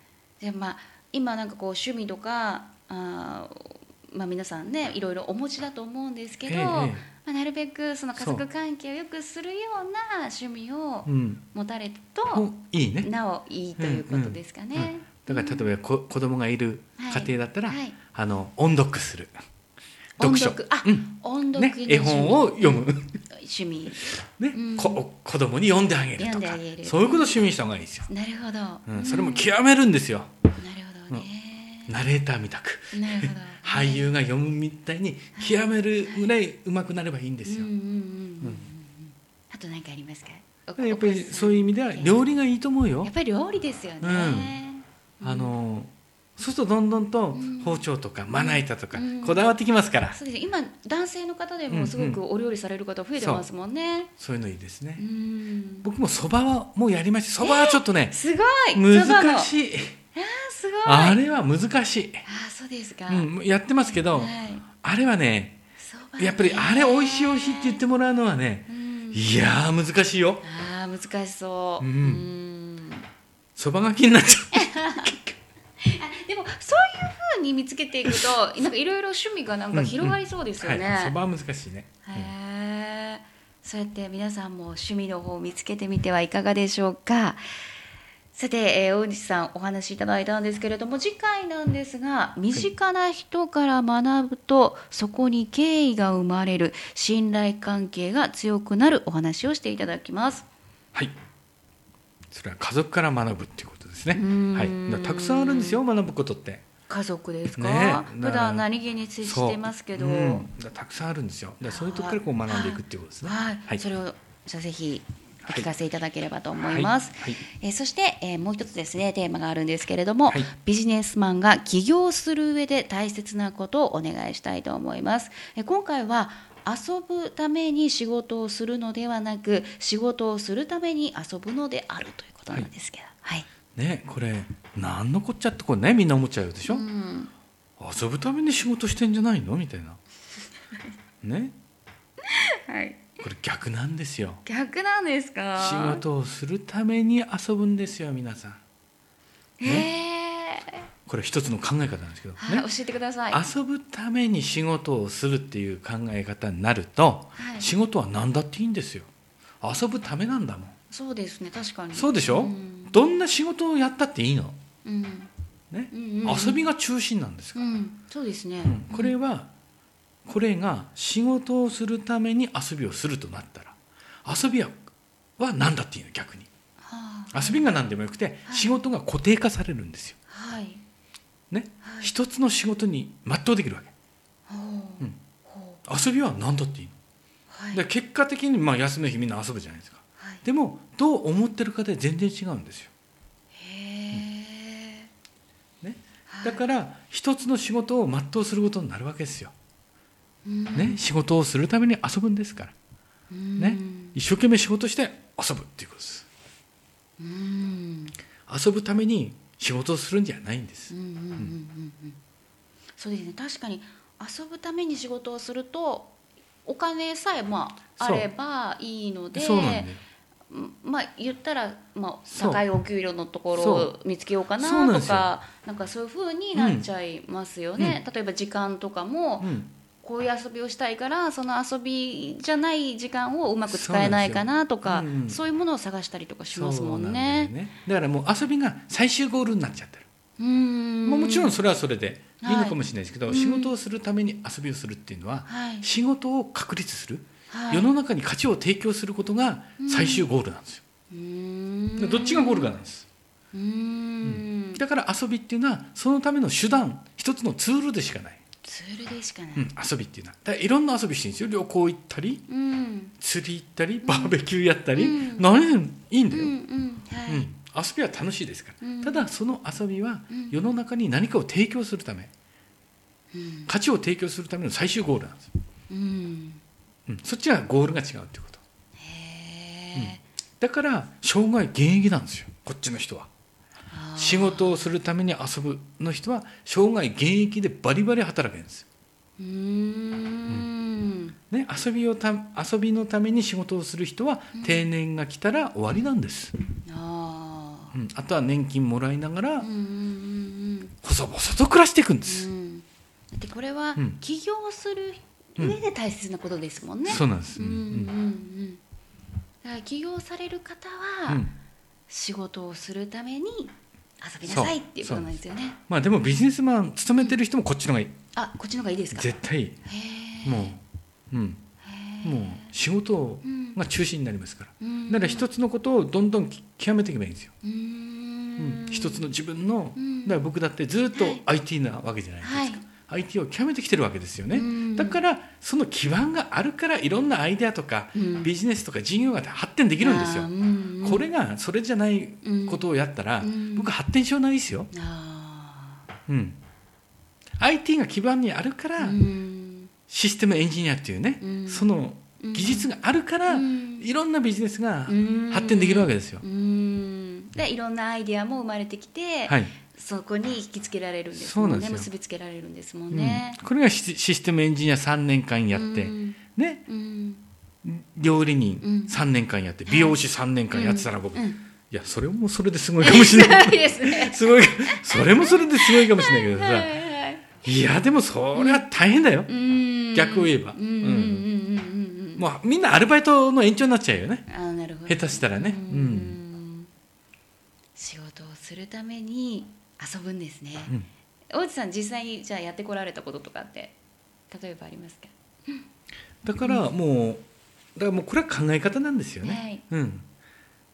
でまあ今なんかこう趣味とかあーまあ皆さんねいろいろお持ちだと思うんですけど、ええええまあ、なるべくその家そ族う関係を良くするような趣味をうん、持たれるもうと、いいねなおいいということですかね。うんだから例えばこ子供がいる家庭だったら、はいはいあの音読する音読書読あ、うん音読ねの、絵本を読む、趣味ねうんこ子供に読んであげると読んでかあげるそういうことを趣味にした方がいいですよ、なるほど、うん、それもなる極めるんですよ、ほどね、ナレーターみたくなるほど 俳優が読むみたいに極めるぐらいうまくなればいいんですよ、うんうんうんうんうん、あと何かありますかおやっぱりそういうう意味では料理がいいと思うよやっぱり料理ですよね、うんあのそうするとどんどんとうん包丁とかまな板とかうんこだわってきますから、そうです今男性の方でうんうもんすごくお料理される方増えてますもんね、そういうのいいですね、うん僕もそばはもうやりましたそばはちょっとね、すごい難いしいあーすごいあれは難しい、あーそうですか、うん、やってますけど、はいあれはねそばねやっぱりあれ美味しい美味しいって言ってもらうのはねうんいやー難しいよあー難しそう、うんんそばが気になっちゃうあでもそういうふうに見つけていく となんかいろいろ趣味がなんか広がりそうですよね、はいそばは難しいね、うんへえそうやって皆さんも趣味の方を見つけてみてはいかがでしょうかさて、えー大西さんお話しいただいたんですけれども次回なんですが身近な人から学ぶとそこに敬意が生まれる信頼関係が強くなるお話をしていただきます。はいそれは家族から学ぶっていうことですねんはいだからたくさんあるんですよ学ぶことって家族ですか、ねえだから普段何気に接してますけど、そううんだからたくさんあるんですよだからそういうとこからこう学んでいくっていうことですねはい、はいそれをじゃあぜひお聞かせいただければと思います。はいえーそして、えーもう一つですねテーマがあるんですけれども、はいビジネスマンが起業する上で大切なことをお願いしたいと思います、えー今回は遊ぶために仕事をするのではなく仕事をするために遊ぶのであるということなんですけどはい、ねこれ何のこっちゃってこれねみんな思っちゃうでしょ、うん遊ぶために仕事してんじゃないのみたいなねはい、これ逆なんですよ逆なんですか仕事をするために遊ぶんですよ皆さんへえ、これ一つの考え方なんですけど、ねはい教えてください遊ぶために仕事をするっていう考え方になると、はい仕事は何だっていいんですよ遊ぶためなんだもんそうですね確かにそうでしょ、うんどんな仕事をやったっていいの、うんねうんうんうん遊びが中心なんですかうら、んそうですね、うんこれはこれが仕事をするために遊びをするとなったら遊びはは何だっていいの逆にはあ遊びが何でもよくてはい仕事が固定化されるんですよ、はいねはい一つの仕事に全うできるわけほううんほう遊びは何だっていいのはいで結果的にまあ休みの日みんな遊ぶじゃないですかはいでもどう思ってるかで全然違うんですよへえねはいだから一つの仕事を全うすることになるわけですよ、うんね、仕事をするために遊ぶんですからうんね一生懸命仕事して遊ぶっていうことですうん遊ぶために仕事をするんじゃないんでうすんうんうんうんうんそうですね確かに遊ぶために仕事をするとお金さえまああそうればいいのでそうなんだようんまあ言ったらまあそう高いお給料のところそを見つけようかそうなんなでとすよかなんかそういう風になっちゃいますよね例えば時間とかもうんこういう遊びをしたいからその遊びじゃない時間をうまく使えないかなとかそうそう,、なんですようんいうものを探したりとかしますもんそうなんね。だよだからもう遊びが最終ゴールになっちゃってる、うーんまあもちろんそれはそれでいいのはいかもしれないですけど、うん仕事をするために遊びをするっていうのは、はい仕事を確立する、はい、世の中に価値を提供することが最終ゴールなんですよ、うーでんどっちがゴールかなんですうーんだから遊びっていうのはそのための手段一つのツールでしかない、ツールでしかない、うん、遊びっていうのはだからいろんな遊びしてるんですよ旅行行ったりうん、うん釣り行ったりバーベキューやったり、うん何でもいいんうだんよ、はい、うん遊びは楽しいですから、うんただその遊びはうん世の中に何かを提供するためうん価値を提供するための最終ゴールなんですよ、うんうん、そっちはゴールが違うっていうことへえ、だから生涯現役なんですよこっちの人はあー仕事をするために遊ぶの人は生涯現役でバリバリ働けるんですよ、うーんね、遊びをた遊びのために仕事をする人は定年が来たら終わりなんです、あうん、あとは年金もらいながあらうんうんうんうん細々と暮らしていくんです、うんでこれはうん起業する上で大切なことですもんね。そうなんです、うんうんうんうんだから起業される方うはん仕事をするために遊びなさいっていうことなんですよね。まあでもビジネスマン勤めてる人もこっちの方がいいあこっちの方がいいですか。絶対へーもう、うん、へーもう仕事うんが中心になりますからうんだから一つのことをどんどんき極めていけばいいんですよ、うーうんん一つの自分の、うんだから僕だってずっと IT なわけじゃないですか、はい IT を極めてきてるわけですよね、うんだからその基盤があるからいろんなアイデアとか、うんビジネスとか事業が発展できるんですよあー、うんうんこれがそれじゃないことをやったら、うん僕発展しようないですよ、あうん、IT が基盤にあるーから、うんシステムエンジニアっていうね、うんその技術があるから、うんいろんなビジネスがうん発展できるわけですよう、んでいろんなアイデアも生まれてきて、はいそこに引きつけられるんですそうもなんんでねすよ結びつけられるんですもうんね、んこれがシシステムエンジニア3年間やって、うんねうん料理人うん3年間やって、美容師3年間やってたら僕、うんいうんやそれもそれですごいかもしれない いいですねすごいそれもそれですごいかもしれないけどはいはさいはいいやでもそりゃ大変だよ、うん逆を言えばうんうんうんうんうんもうみんなアルバイトの延長になっちゃうよねあーなるほど下手したらねうん仕事をするために遊ぶんですね、うん大内さん実際にじゃあやってこられたこととかって例えばありますかだからもうだからもうこれは考え方なんですよね、はいうん